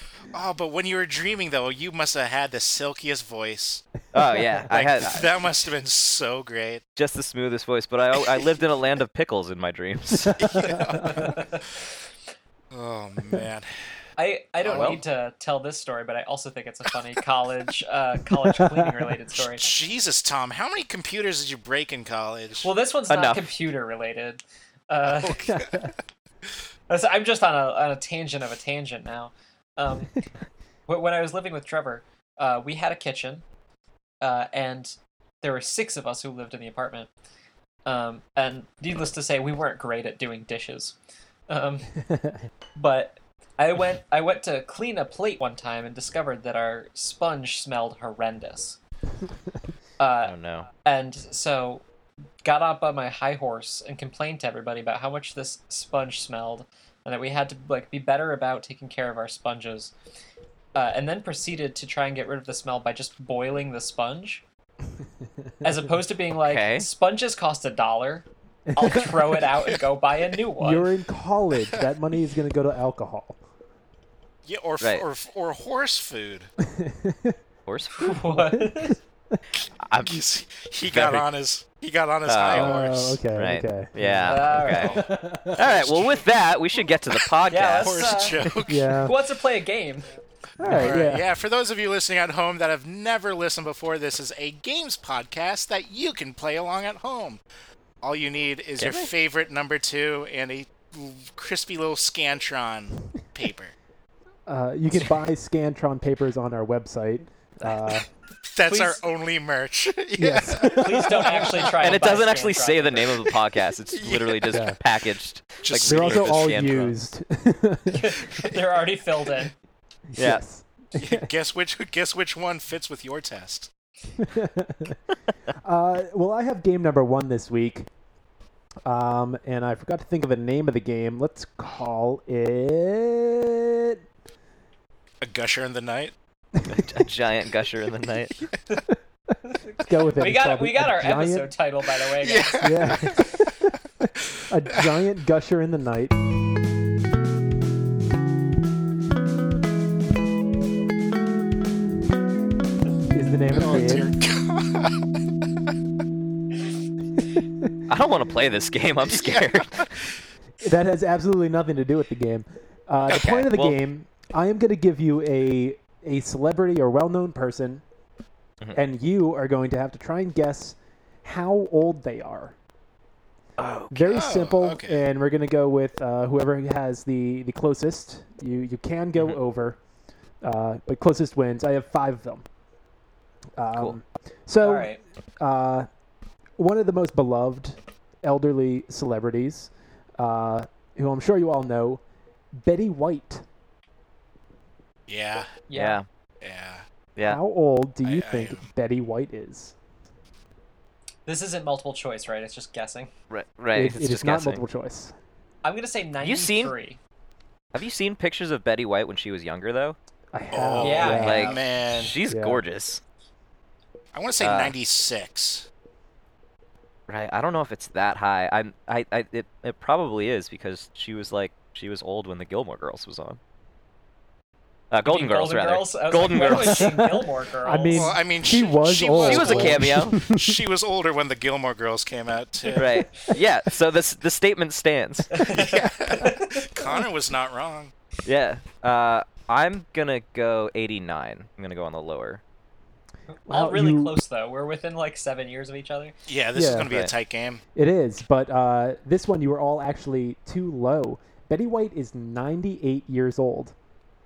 oh, but when you were dreaming though, you must have had the silkiest voice. Oh yeah, I Like, had that must have been so great. just the smoothest voice, but I I lived in a land of pickles in my dreams. Oh man. I, I don't well. need to tell this story, but I also think it's a funny college uh, college cleaning related story. Jesus, Tom, how many computers did you break in college? Well, this one's Enough. not computer related. Uh, so I'm just on a, on a tangent of a tangent now. Um, wh- when I was living with Trevor, uh, we had a kitchen, uh, and there were six of us who lived in the apartment. Um, and needless to say, we weren't great at doing dishes. Um, but I I went I went to clean a plate one time and discovered that our sponge smelled horrendous. Uh, Oh no. and so got up on my high horse and complained to everybody about how much this sponge smelled and that we had to like be better about taking care of our sponges uh, and then proceeded to try and get rid of the smell by just boiling the sponge as opposed to being like Okay. sponges cost a dollar i'll throw it out and go buy a new one You're in college. That money is going to go to alcohol. Yeah, or f Right. or f- or horse food. Horse food? What? I'm, He's- he got Very- on his he got on his Oh. high Oh, horse. okay. right. Okay. Yeah. Alright. Okay. All right. Well, with that, we should get to the podcast. Yeah, let's- Horse joke. Yeah. who wants to play a game All right. Alright, Yeah. for those of you listening at home that have never listened before, this is a games podcast that you can play along at home. All you need is your Really? favorite number two and a l- crispy little Scantron paper. Uh, you can buy Scantron papers on our website. Uh, That's our Please- only merch. yes. please don't actually try And it buy doesn't actually Scantron. say the name of the podcast. It's literally just Yeah. packaged. Just- They're really also just all Scantron. used. they're already filled in yes. guess which guess which one fits with your test. Uh, well, I have game number one this week. Um, and I forgot to think of a name of the game. Let's call it. A gusher in the night. A giant gusher in the night. Let's go with it. we It's got called we A got our Giant- episode title by the way guys. Yeah. a giant gusher in the night. Is the name of Oh the dear game. God. I don't want to play this game. I'm scared. That has absolutely nothing to do with the game. Uh, the Okay, point of the well- game, I am going to give you a a celebrity or well-known person, Mhm. and you are going to have to try and guess how old they are. Very Oh, simple, okay. and we're going to go with uh, whoever has the the closest. You you can go Mhm. over, uh, but closest wins. I have five of them. Um, Cool. So all right uh, one of the most beloved elderly celebrities, uh, who I'm sure you all know, Betty White. Yeah, yeah. Yeah. yeah. Yeah. How old do you I- I think am- Betty White is? This isn't multiple choice, right? It's just guessing. Right. Right. It- it's it is just not guessing. multiple choice. I'm gonna say 93. you seen- Have you seen pictures of Betty White when she was younger though? I have. Oh, Yeah. Like man. she's Yeah. gorgeous. I want to say Uh, 96. Right. I don't know if it's that high. I'm. I. I. It. It probably is because she was like she was old when the Gilmore Girls was on. Uh, Golden Girls, Golden rather. Girls? I was Golden like, where Girls. Was she Gilmore Girls. mean- Well, I mean, she she, was old. she was a old. cameo. she was older when the Gilmore Girls came out too. right. Yeah. So this the statement stands. Connor was not wrong. Yeah. Uh, I'm gonna go 89. I'm gonna go on the lower. Wow, all really you- close though. We're within like seven years of each other. Yeah, this is Yeah. going to be a Right. tight game. It is, but uh, this one you were all actually too low. Betty White is 98 years old.